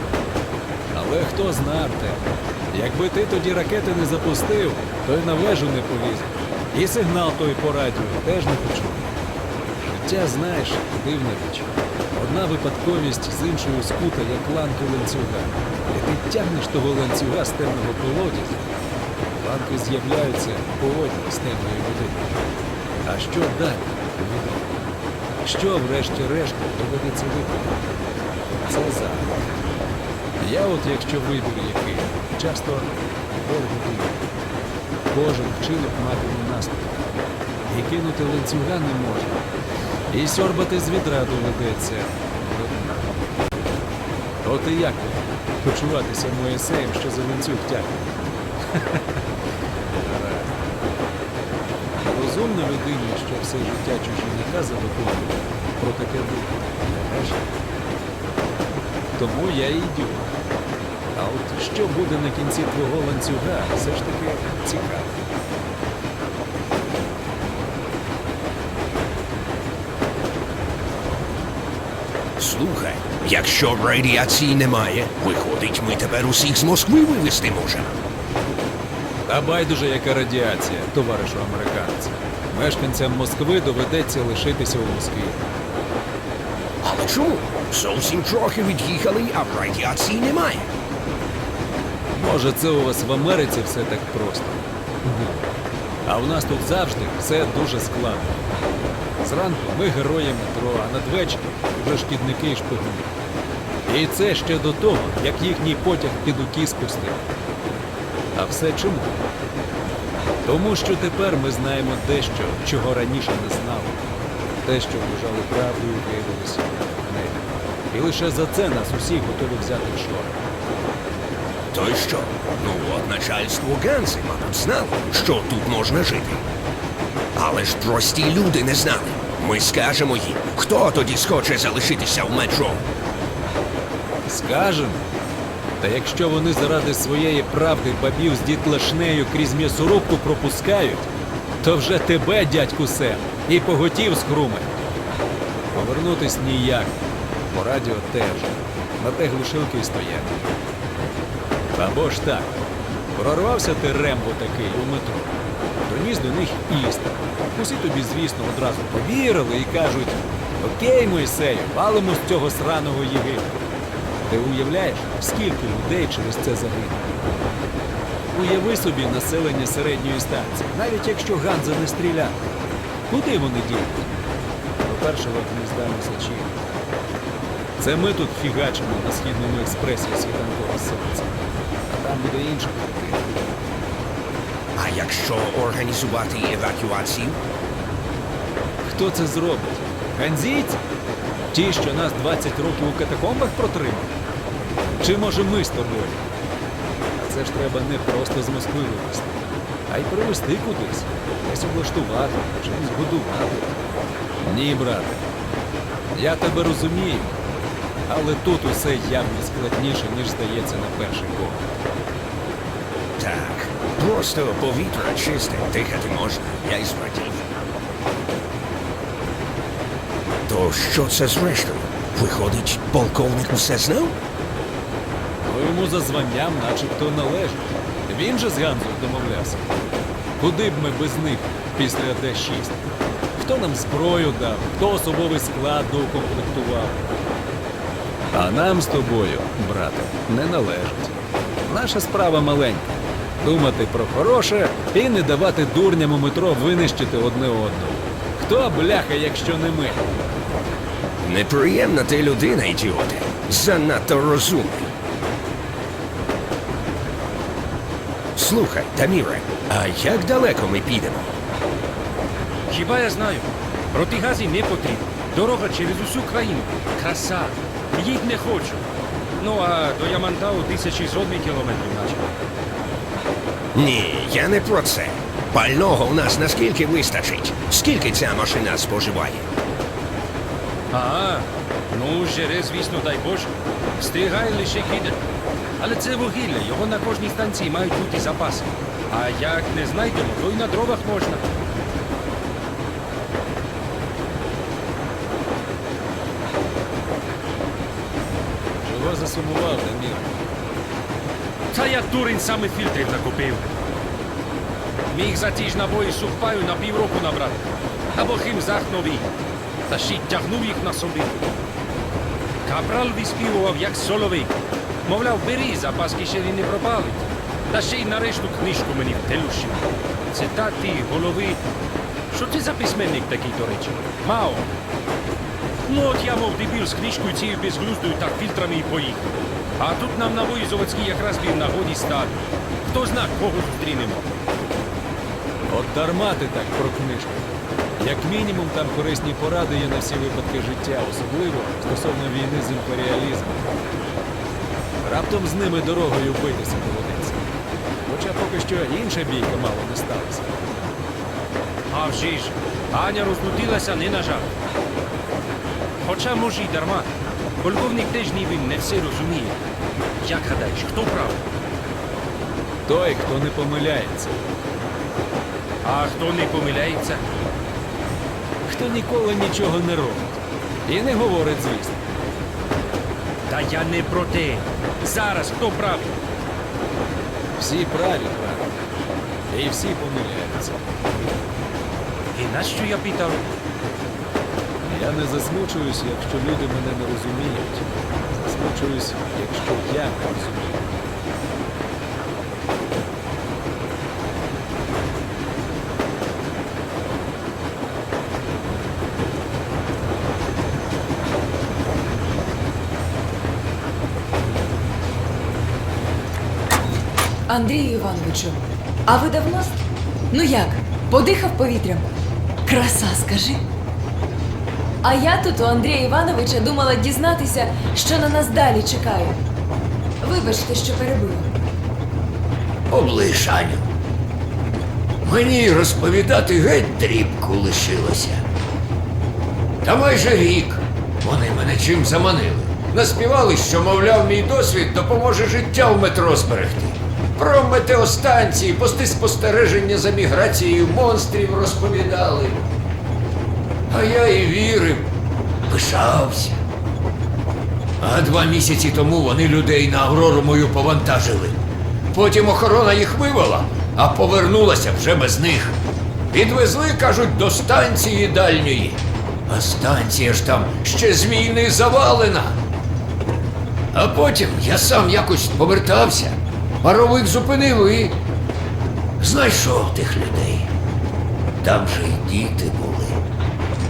Але хто знав те? Якби ти тоді ракети не запустив, то й на вежу не поліз. І сигнал той по радіо теж не почув. Життя, знаєш, дивна річ. Одна випадковість з іншою скута, як ланки ланцюга. І ти тягнеш того ланцюга з темного колодязя. Ланки з'являються поводні з темної води. А що далі? Що, врешті-решт, доведеться виконати? Це загадка. Я от, якщо вибір який, часто довго думаю. Кожен вчинок матиме наслідки. І кинути ланцюга не можна. І сьорбати з відра доведеться. От і як почуватися Моїсеєм, що за ланцюг тягне? Розумна людина, що все життя чужі накази виконує, про таке думає. Тому я йду. А от що буде на кінці твого ланцюга, все ж таки цікаво. Слухай, якщо радіації немає, виходить, ми тепер усіх з Москви вивезти можемо. Та байдуже, яка радіація, товаришу американці. Мешканцям Москви доведеться лишитися у Москві. Але чому? Зовсім трохи від'їхали, а в радіації немає. Може, це у вас в Америці все так просто. А у нас тут завжди все дуже складно. Зранку ми герої метро, а надвечір вже шкідники і шпигуни. І це ще до того, як їхній потяг під укіс пустив. А все чому? Тому що тепер ми знаємо дещо, чого раніше не знали. Те, що вважали правдою, виявилося. І лише за це нас усіх готові взяти в шор. То й що? Ну от начальство Ганси, мабуть, знало, що тут можна жити. Але ж прості люди не знали. Ми скажемо їм, хто тоді схоче залишитися в метро. Скажем. Та якщо вони заради своєї правди бабів з дітлашнею крізь м'ясорубку пропускають, то вже тебе, дядьку Сем, і поготів схруме. Повернутись ніяк. По радіо теж. На те глушилки й стоять. Або ж так. Прорвався ти Рембо такий у метро. Доніс до них істину. Усі тобі, звісно, одразу повірили і кажуть: Окей, Мойсею, валимо з цього сраного Єгипту. Ти уявляєш, скільки людей через це загине? Уяви собі населення середньої станції, навіть якщо Ганза не стріляє. Куди вони діють? До першого гнізда носачів. Це ми тут фігачимо на східному експресі світанкового сонця. А там буде інша картина. А якщо організувати евакуацію? Хто це зробить? Ганзійці? Ті, що нас 20 років у катакомбах протримали? Чи може ми з тобою? А це ж треба не просто з Москви вивезти, а й привезти кудись, десь облаштувати, чимось годувати. Ні, брате. Я тебе розумію, але тут усе явно складніше, ніж здається на перший погляд. Так, просто повітря чисте, дихати можна, я й зрадів. То що це зрештою? Виходить, полковник усе знав? Ну, йому за званням начебто належить. Він же з Ганзою домовлявся. Куди б ми без них після Д-6? Хто нам зброю дав, хто особовий склад доукомплектував? А нам з тобою, брате, не належить. Наша справа маленька. Думати про хороше і не давати дурням у метро винищити одне одного. Хто бляха, якщо не ми? Неприємна ти людина, ідіоте. Занадто розумний. Слухай, Таміре, а як далеко ми підемо? Хіба я знаю? Протигазі не потрібно. Дорога через усю країну. Краса. Їдь не хочу. Ну а до Ямантау тисячі сотні кілометрів наче. Ні, я не про це. Пального у нас наскільки вистачить? Скільки ця машина споживає? Ага. Ну, жере, звісно, дай Боже. Встигає лише кидати. Але це вугілля, його на кожній станції мають бути запаси. А як не знайдемо, то й на дровах можна. Чого засумував, Дамір? Та я дурень саме фільтрів накупив. Міг за ті ж набої сухпаю на півроку набрати. Або хімзах новий. Та ще й тягнув їх на собі. Капрал виспівував, як соловей. Мовляв, бери, запаски ще не пропалить. Та ще й нарешту книжку мені втелющив. Цитати, голови. Що ти за письменник такий, до речі? Мао. Ну от я мов дебіл з книжкою цією безглуздою та фільтрами і поїхав. А тут нам на вої заводській якраз був нагоді стати. Хто зна, кого зустрінемо. От дарма ти так про книжку. Як мінімум, там корисні поради є на всі випадки життя, особливо стосовно війни з імперіалізмом. Раптом з ними дорогою битися доведеться. Хоча поки що інша бійка мало не сталася. А вже ж, Аня розлютилася не на жарт. Хоча може й дарма. Полковник теж ніби не все розуміє. Як гадаєш, хто прав? Той, хто не помиляється, А хто не помиляється? хто ніколи нічого не робить. І не говорить, звісно. Та я не про те. Зараз хто правий? Всі праві, праві. І всі помиляються. І нащо я питав? Я не засмучуюсь, якщо люди мене не розуміють. Засмучуюсь, якщо я розумію. Андрію Івановичу, а ви давно? Ну як? Подихав повітрям? Краса, скажи. А я тут у Андрія Івановича думала дізнатися, що на нас далі чекає. Вибачте, що перебила. Облиш, Аню. Мені розповідати геть дрібку лишилося. Та майже рік вони мене чим заманили. Наспівали, що, мовляв, мій досвід допоможе життя в метро зберегти. Про метеостанції, пости спостереження за міграцією монстрів розповідали. А я і вірив, пишався. А два місяці тому вони людей на Аврору мою повантажили. Потім охорона їх вивела, а повернулася вже без них. Підвезли, кажуть, до станції дальньої. А станція ж там ще з війни завалена. А потім я сам якось повертався. Паровик зупинив і знайшов тих людей. Там же й діти були.